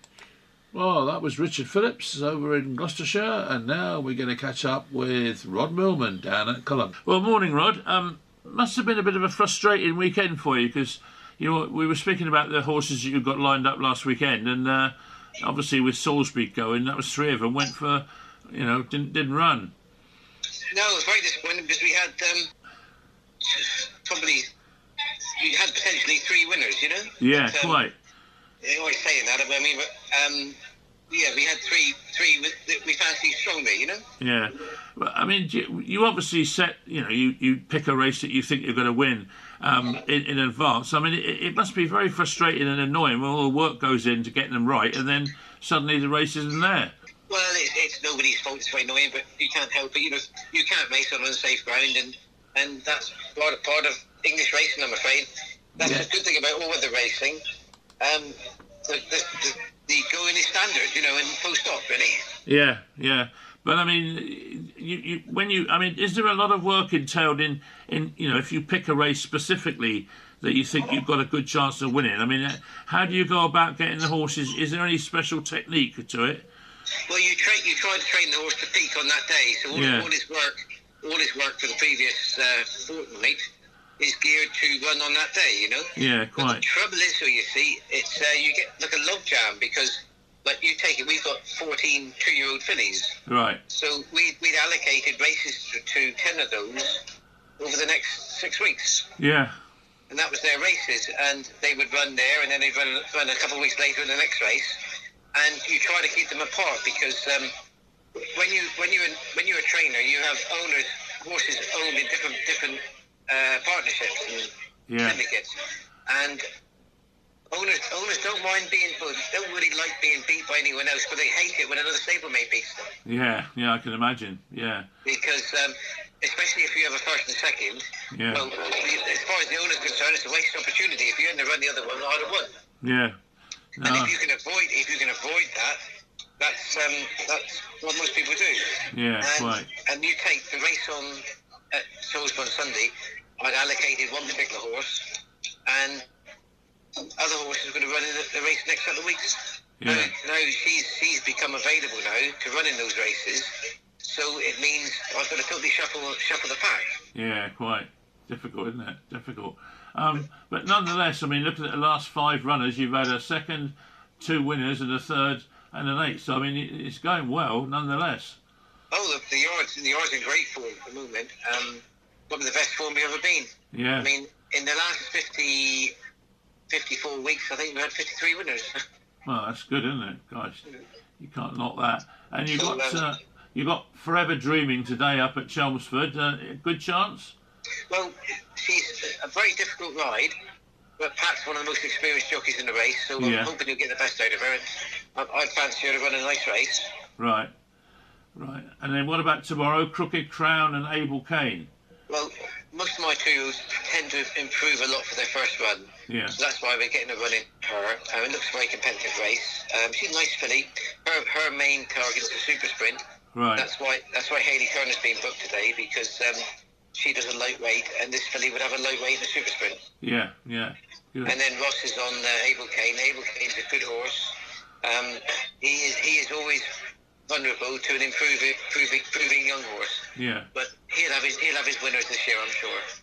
Well, that was Richard Phillips over in Gloucestershire, and now we're going to catch up with Rod Millman down at Cullompton. Well, morning, Rod. Um, must have been a bit of a frustrating weekend for you because you know we were speaking about the horses that you got lined up last weekend, and uh, obviously with Salisbury going, that was three of them went for, you know, didn't didn't run. No, it was very disappointing because we had um, probably we had potentially three winners, you know. Yeah, But, um, quite. They always saying that. I mean, but, um, yeah, we had three three that we fancied strongly, you know. Yeah, Well, I mean, you, you obviously set, you know, you, you pick a race that you think you're going to win um, in, in advance. I mean, it, it must be very frustrating and annoying when all the work goes into getting them right, and then suddenly the race isn't there. Well, it's, it's nobody's fault. It's very annoying, but you can't help it. You know, you can't race on unsafe ground, and and that's part of part of English racing. I'm afraid that's Yeah. the good thing about all weather racing. Um, the, the, the, the going is standard, you know, and full stop, really. Yeah, yeah. But I mean, you, you when you, I mean, is there a lot of work entailed in, in you know, if you pick a race specifically that you think you've got a good chance of winning? I mean, uh, how do you go about getting the horses? Is there any special technique to it? Well, you train, you try to train the horse to peak on that day. So all, Yeah. all his work, all his work for the previous uh, fortnight is geared to run on that day. You know. Yeah, But the quite. trouble is, so you see, it's uh, you get like a love jam because, like, you take it. We've got 14 two-year-old fillies, Right. so we we'd allocated races to, to 10 of those over the next six weeks. Yeah. and that was their races. And they would run there, and then they'd run, run a couple of weeks later in the next race. And you try to keep them apart because um, when you when you when you're a trainer, you have owners horses owned in different different uh, partnerships and Yeah. syndicates, and owners owners don't mind being don't really like being beat by anyone else, but they hate it when another stablemate beats them Yeah, yeah, I can imagine. Yeah, because. Um, Especially if you have a first and second, Yeah. well, as far as the owner's concerned, it's a wasted opportunity. If you hadn't run the other one, I'd have won. yeah. And if you can avoid, if you can avoid that, that's um, that's what most people do. yeah, and, quite. and you take the race on at Salisbury on Sunday. I'd allocated one particular horse, and other horses are going to run in the, the race next couple of weeks. Yeah, Now she's she's become available now to run in those races, so it means I've got to totally shuffle shuffle the pack. yeah, quite. Difficult, isn't it? Difficult. Um, but nonetheless, I mean, looking at the last five runners, you've had a second, two winners, and a third and an eighth. So I mean, it's going well, nonetheless. Oh, the, the yards the yards in great form at the moment. Um, probably the best form we've ever been. Yeah. I mean, in the last 50, 54 weeks, I think we had 53 winners. Well, that's good, isn't it? Gosh, you can't knock that. And you got um, uh, you got Forever Dreaming today up at Chelmsford. Uh, good chance. well, she's a very difficult ride, but Pat's one of the most experienced jockeys in the race, so I'm hoping he'll get the best out of her. And I, I fancy her to run a nice race. Right, right. And then what about tomorrow? Crooked Crown and Able Kane. Well, most of my two-year-olds tend to improve a lot for their first run. Yeah. So that's why we're getting a run in her. Um, it looks a very competitive race. Um, she's a nice filly. Her her main target is a super sprint. Right. That's why that's why Hayley Turner's been booked today because um, she does a lightweight and this filly would have a lightweight in a super sprint. Yeah, yeah. And then Ross is on uh, Able Kane. Able Kane's a good horse. Um, he is he is always vulnerable to an improving improving, improving young horse. Yeah. But he'll have his he'll have his winners this year, I'm sure.